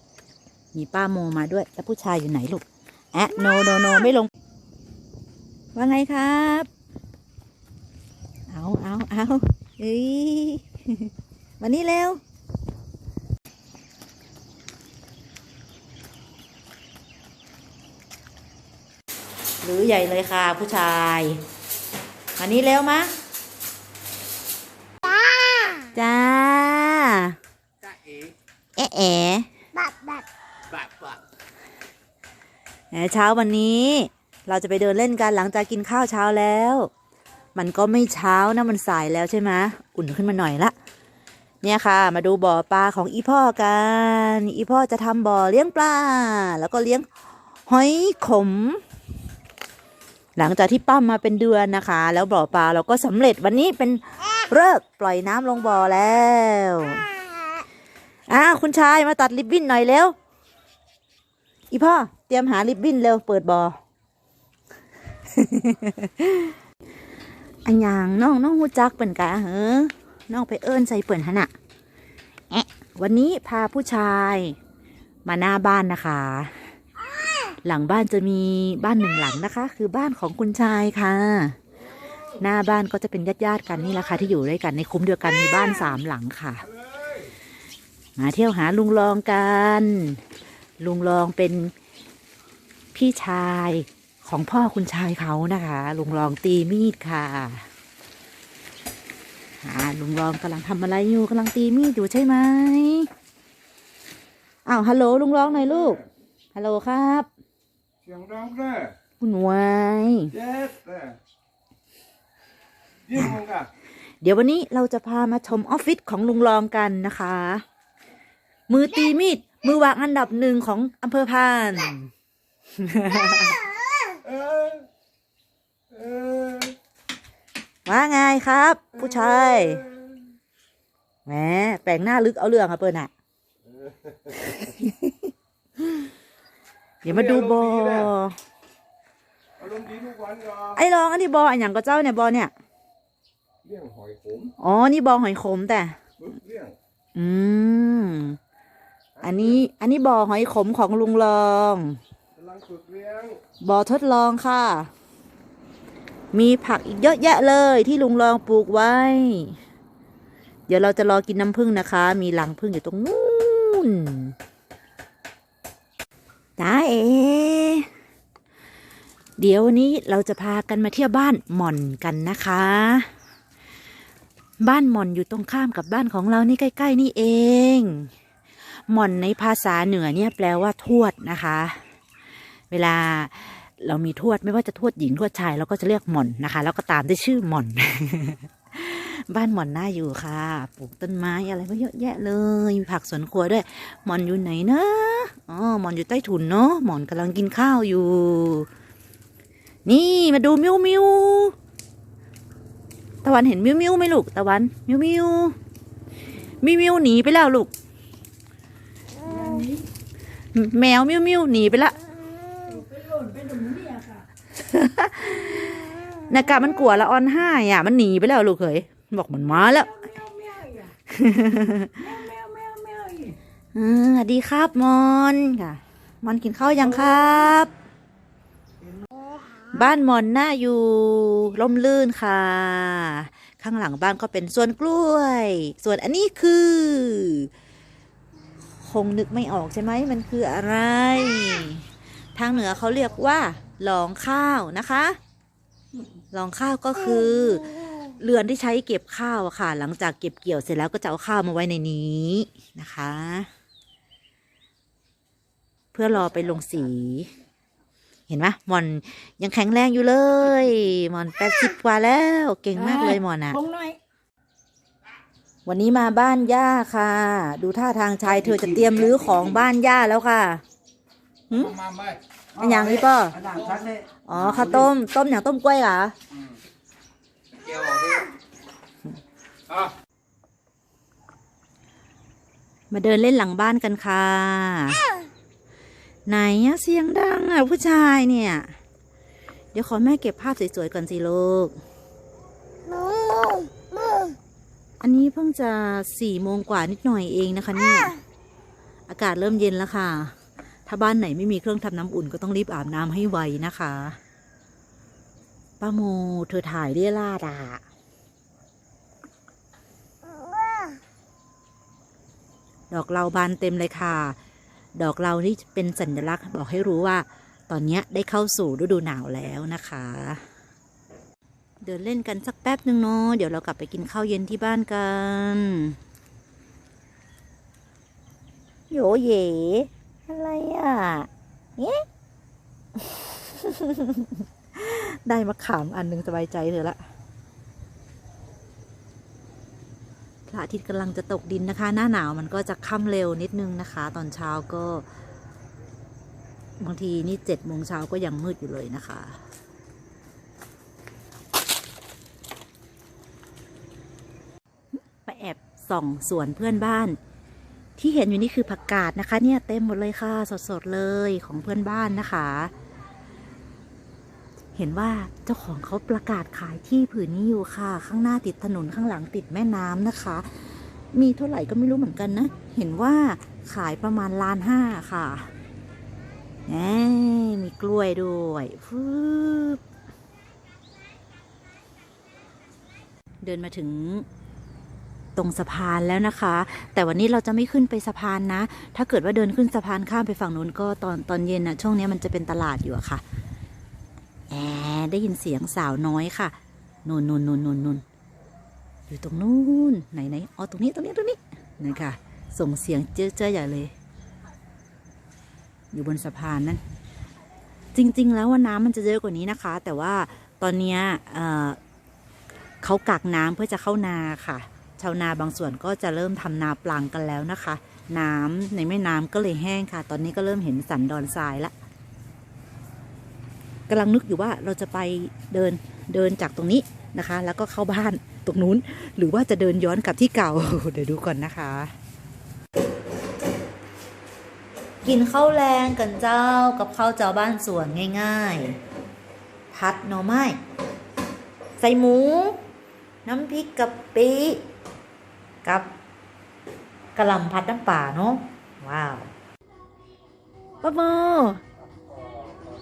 มีป้าโมมาด้วย แล้วผู้ชายอยู่ไหนลูกแอะโนโนโนไม่ลง ว่าไงครับ เอาเอาเอาเอ้ยวันนี้เร็วหรือใหญ่เลยค่ะผู้ชาย อันนี้เร็วมะจ้าจ้าเอ๋แอะแอะบับบับบับบับแหมเช้าวันนี้เราจะไปเดินเล่นกันหลังจากกินข้าวเช้าแล้ว มันก็ไม่เช้านะมันสายแล้วใช่ไหมอุ่นขึ้นมาหน่อยละเนี่ยค่ะ มาดูบ่อปลาของอีพ่อกัน อีพ่อจะทำบ่อเลี้ยงปลา แล้วก็เลี้ยงหอยขม หลังจากที่ปั้มมาเป็นเดือนนะคะ แล้วบ่อปลาเราก็สำเร็จวันนี้เป็นเลิกปล่อยน้ำลงบ่อแล้วอ่าคุณชายมาตัดริบบิ้นหน่อยเร็วอีพ่อเตรียมหาริบบิ้นเร็วเปิดบ่ออันหยังน้องน้องหูจักเป็นกะเหรอน้องไปเอิ้นใส่เปิ่นหนน่ะแอะวันนี้พาผู้ชายมาหน้าบ้านนะคะ หลังบ้านจะมีบ้านหนึ่งหลังนะคะ คือบ้านของคุณชายค่ะ หน้าบ้านก็จะเป็นญาติญาติกันนี่แหละค่ะที่อยู่ด้วยกันในคุ้มเดียวกันมีบ้านสามหลังค่ะ มาเที่ยวหาลุงรองกัน ลุงรองเป็นพี่ชายของพ่อคุณชายเขานะคะ ลุงรองตีมีดค่ะอ่าลุงรองกำลังทำอะไรอยู่กำลังตีมีดอยู่ใช่ไหมอ้าวฮัลโหลลุงรองหน่อยลูกฮัลโหลครับ สียงดังแน่คุณวายเจ็ดแน่ยิ่งมึงอะเดี๋ยววันนี้เราจะพามาชมออฟฟิศของลุงรองกันนะคะ มือตีมีด มือวางอันดับหนึ่งของอำเภอพาน เออเออว่าไงครับ ผู้ชายแหมแปลงหน้าลึกเอาเรื่องค่ะเปิ้ลอะเดี๋ยวมาดูบออารมณ์ดีทุกวันก็ไอ้รองอันนี้บออันอย่างก็เจ้าเนี่ยบอเนี่ยเลี้ยงหอยขมอ๋อนี่บอหอยขมแต่บึ้เลี้ยงอืมอันนี้อันนี้บอหอยขมของลุงรองกำลังฝึกเลี้ยงบอทดลองค่ะ มีผักอีกเยอะแยะเลยที่ลุงรองปลูกไว้ เดี๋ยวเราจะรอกินน้ำผึ้งนะคะ มีรังผึ้งอยู่ตรงนู้น จ้าเอ เดี๋ยววันนี้เราจะพากันมาเที่ยวบ้านหม่อนกันนะคะ บ้านหม่อนอยู่ตรงข้ามกับบ้านของเรานี่ใกล้ ๆ นี่เอง หม่อนในภาษาเหนือเนี่ยแปลว่าทวดนะคะ เวลาเรามีทวดไม่ว่าจะทวดหญิงทวดชายเราก็จะเรียกหม่อนนะคะ แล้วก็ตามด้วยชื่อหม่อน บ้านหมอนหน่าอยู่ค่ะ ปลูกต้นไม้อะไรก็เยอะแยะเลยมีผักสวนครัวด้วย หมอนอยู่ไหนนะอ๋อหมอนอยู่ใต้ถุนเนาะหมอนกำลังกินข้าวอยู่ นี่มาดูมิวมิวตะวันเห็นมิวมิวไหมลูกตะวันมิวมิวมิวมิวหนีไปแล้วลูกแมวมิวมิวหนีไปละนากามันกลัวละออนห้าอะ มันหนีไปแล้วลูกเขย บอกมันมาแล้วอ่าสวัสดีครับมอนค่ะมอนกินข้าวยังครับ บ้านมอนน่าอยู่ร่มรื่นค่ะ ข้างหลังบ้านก็เป็นสวนกล้วย ส่วนอันนี้คือ คงนึกไม่ออกใช่ไหมมันคืออะไร ทางเหนือเขาเรียกว่าหลองข้าวนะคะ หลองข้าวก็คือ เรือนที่ใช้เก็บข้าวอะค่ะ หลังจากเก็บเกี่ยวเสร็จแล้วก็จะเอาข้าวมาไว้ในนี้นะคะ เพื่อรอไปลงสี เห็นไหมหมอนยังแข็งแรงอยู่เลยหมอนแปดสิบกว่าแล้ว เก่งมากเลยหมอนอะคงหน่อยวันนี้มาบ้านย่าค่ะ ดูท่าทางชายเธอจะเตรียมรื้อของบ้านย่าแล้วค่ะหืมมาไหมอันอย่างนี้ป่ะอันนั้นชักเลยอ๋อข้าวต้ม ต้มอย่างต้มกล้วยเหรอ เกี่ยวออกเลยอะมาเดินเล่นหลังบ้านกันค่ะ ไหนอะเสียงดังอะผู้ชายเนี่ย เดี๋ยวขอแม่เก็บภาพสวยๆก่อนสิลูก อันนี้เพิ่งจะสี่โมงกว่านิดหน่อยเองนะคะเนี่ย อากาศเริ่มเย็นแล้วค่ะ ถ้าบ้านไหนไม่มีเครื่องทำน้ำอุ่นก็ต้องรีบอาบน้ำให้ไวนะคะ ป้าโมเธอถ่ายเรียราดอะดอกเราบานเต็มเลยค่ะ ดอกเรานี่เป็นสัญลักษณ์บอกให้รู้ว่า ตอนนี้ได้เข้าสู่ฤดูหนาวแล้วนะคะ เดินเล่นกันสักแป๊บหนึ่งเนาะเดี๋ยวเรากลับไปกินข้าวเย็นที่บ้านกันโยเยอะไรอะเอ๊ะ ได้มาขามอันหนึ่งสบายใจเธอละพระอาทิตย์กำลังจะตกดินนะคะ หน้าหนาวมันก็จะค่ำเร็วนิดนึงนะคะ ตอนเช้าก็ บางทีนี่เจ็ดโมงเช้าก็ยังมืดอยู่เลยนะคะ ไปแอบส่องสวนเพื่อนบ้าน ที่เห็นอยู่นี่คือผักกาดนะคะ เนี่ยเต็มหมดเลยค่ะ สดๆเลยของเพื่อนบ้านนะคะ เห็นว่าเจ้าของเขาประกาศขายที่ผืนนี้อยู่ค่ะ ข้างหน้าติดถนนข้างหลังติดแม่น้ำนะคะ มีเท่าไหร่ก็ไม่รู้เหมือนกันนะ เห็นว่าขายประมาณล้านห้าค่ะแหมมีกล้วยด้วยฟืบเดินมาถึงตรงสะพานแล้วนะคะ แต่วันนี้เราจะไม่ขึ้นไปสะพานนะ ถ้าเกิดว่าเดินขึ้นสะพานข้ามไปฝั่งนู้นก็ตอนตอนเย็นนะช่วงนี้มันจะเป็นตลาดอยู่อะค่ะ แอได้ยินเสียงสาวน้อยค่ะนูนนูนนูนนูนนูนอยู่ตรงนู้นไหนไหนอ๋อตรงนี้ตรงนี้ตรงนี้นี่ค่ะส่งเสียงเจ้อเจ้อใหญ่เลย อยู่บนสะพานนั่นจริง ๆ แล้วว่าน้ำมันจะเยอะกว่านี้นะคะ แต่ว่าตอนเนี้ยเเขากักน้ำเพื่อจะเข้านาค่ะ ชาวนาบางส่วนก็จะเริ่มทำนาปลังกันแล้วนะคะ น้ำในแม่น้ำก็เลยแห้งค่ะ ตอนนี้ก็เริ่มเห็นสันดอนทรายละ กำลังนึกอยู่ว่าเราจะไปเดินเดินจากตรงนี้นะคะ แล้วก็เข้าบ้านตรงนู้น หรือว่าจะเดินย้อนกลับที่เก่า เดี๋ยวดูก่อนนะคะ กินข้าวแรงกันเจ้ากับข้าวเจ้าบ้านสวนง่ายๆพัดหน่อไม้ใส่หมู น้ำพริกกะปิกับกะหล่ำพัดน้ำป่าเนาะว้าวป้าโม